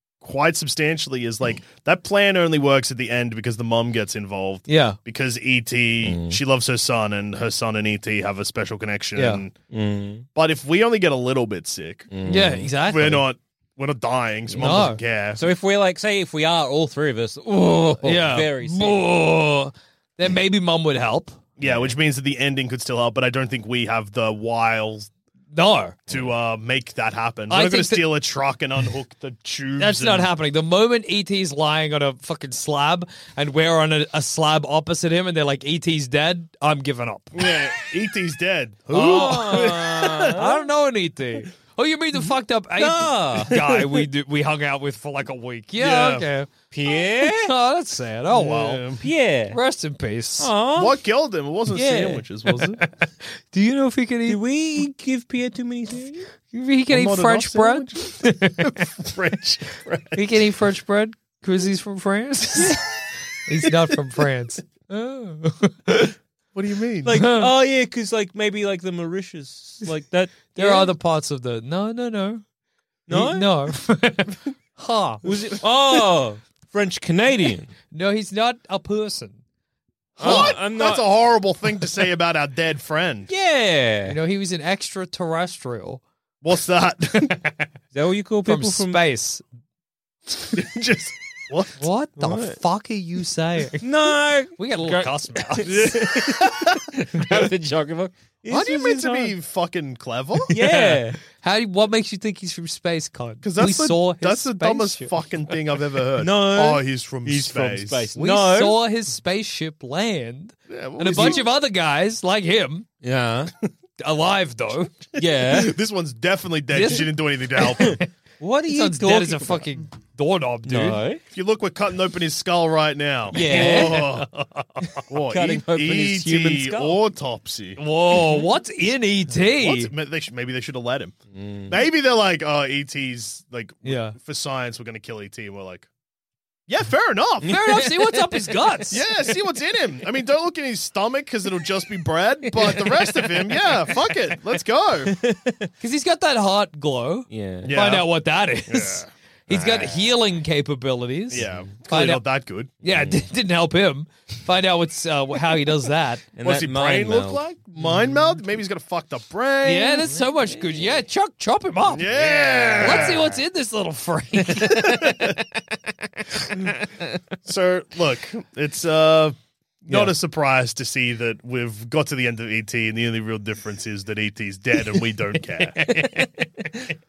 quite substantially is like that plan only works at the end because the mom gets involved. Yeah. Because ET, Mm. she loves her son, and her son and ET have a special connection. Yeah. But if we only get a little bit sick, Yeah, Mm. exactly. Mm. we're not we're not dying. So mom No. doesn't care. So if we're like, say, if we are all three of us, oh, Yeah. very sick. Oh, then maybe mum would help. yeah, which means that the ending could still help, but I don't think we have the while No. to uh, make that happen. I We're not going to think that- steal a truck and unhook the tubes. That's not and- happening. The moment ET's lying on a fucking slab and we're on a, a slab opposite him and they're like, ET's dead, I'm giving up. Oh. Yeah, E.T.'s dead. Who? I don't know an ET. Oh, you mean the fucked up ape guy we do, we hung out with for like a week? Yeah, Yeah. okay. Pierre? Oh, that's sad. Oh, well. Yeah. Pierre. Rest in peace. What killed him? It wasn't Yeah. sandwiches, was it? Do you know if he can eat? we give Pierre too many things? He can Not enough eat French bread. sandwiches? French bread. He can eat French bread because he's from France. he's not from France. Oh. What do you mean? Like, oh yeah, because like maybe like the Mauritius, like that. There yeah. are other parts of the no, no, no, No? He- no. ha! Was it? Oh, French Canadian. No, he's not a person. what? I'm- I'm That's a not- horrible thing to say about our dead friend. Yeah. You know, he was an extraterrestrial What's that? Is that what you call from people from? space. Just what? What the fuck are you saying? no. We got a little Go- cuss mouth. Grab the chocolate book. Aren't This you is meant his to heart. be fucking clever? Yeah. How? do- What makes you think he's from space, Con? Because that's we the, saw his that's the dumbest spaceship. fucking thing I've ever heard. No. Oh, he's from He's from space. space. We No. saw his spaceship land, Yeah, what and a was bunch he- of other guys like him, Yeah. alive though. Yeah. This one's definitely dead. This- She didn't do anything to help him. What are He you sounds talking dead as a about? fucking doorknob, dude. No. If you look, we're cutting open his skull right now. Yeah. Oh. What, Cutting open his human ET skull. Autopsy. Whoa, Oh, what's in E ET? What's- ma- they should- maybe they should have let him. Mm. Maybe they're like, oh, ET's like Yeah. for science, we're gonna kill ET, and we're like, yeah, fair enough. Fair enough. See what's up his guts. yeah, see what's in him. I mean, don't look in his stomach because it'll just be bread. But the rest of him, yeah, fuck it, let's go. Because he's got that heart glow. Yeah. Yeah. Find out what that is. He's got healing capabilities. Yeah, clearly Find not out. that good. Mm. Yeah, it didn't help him. Find out what's uh, wh- how he does that. And What's that his mind brain look meld. like? Mind meld? Maybe he's got a fucked up brain. Yeah, there's so much good. Yeah, Chuck, chop him up. Yeah. Let's see what's in this little freak. So look, it's uh not a surprise to see that we've got to the end of ET, and the only real difference is that ET's dead, and we don't care.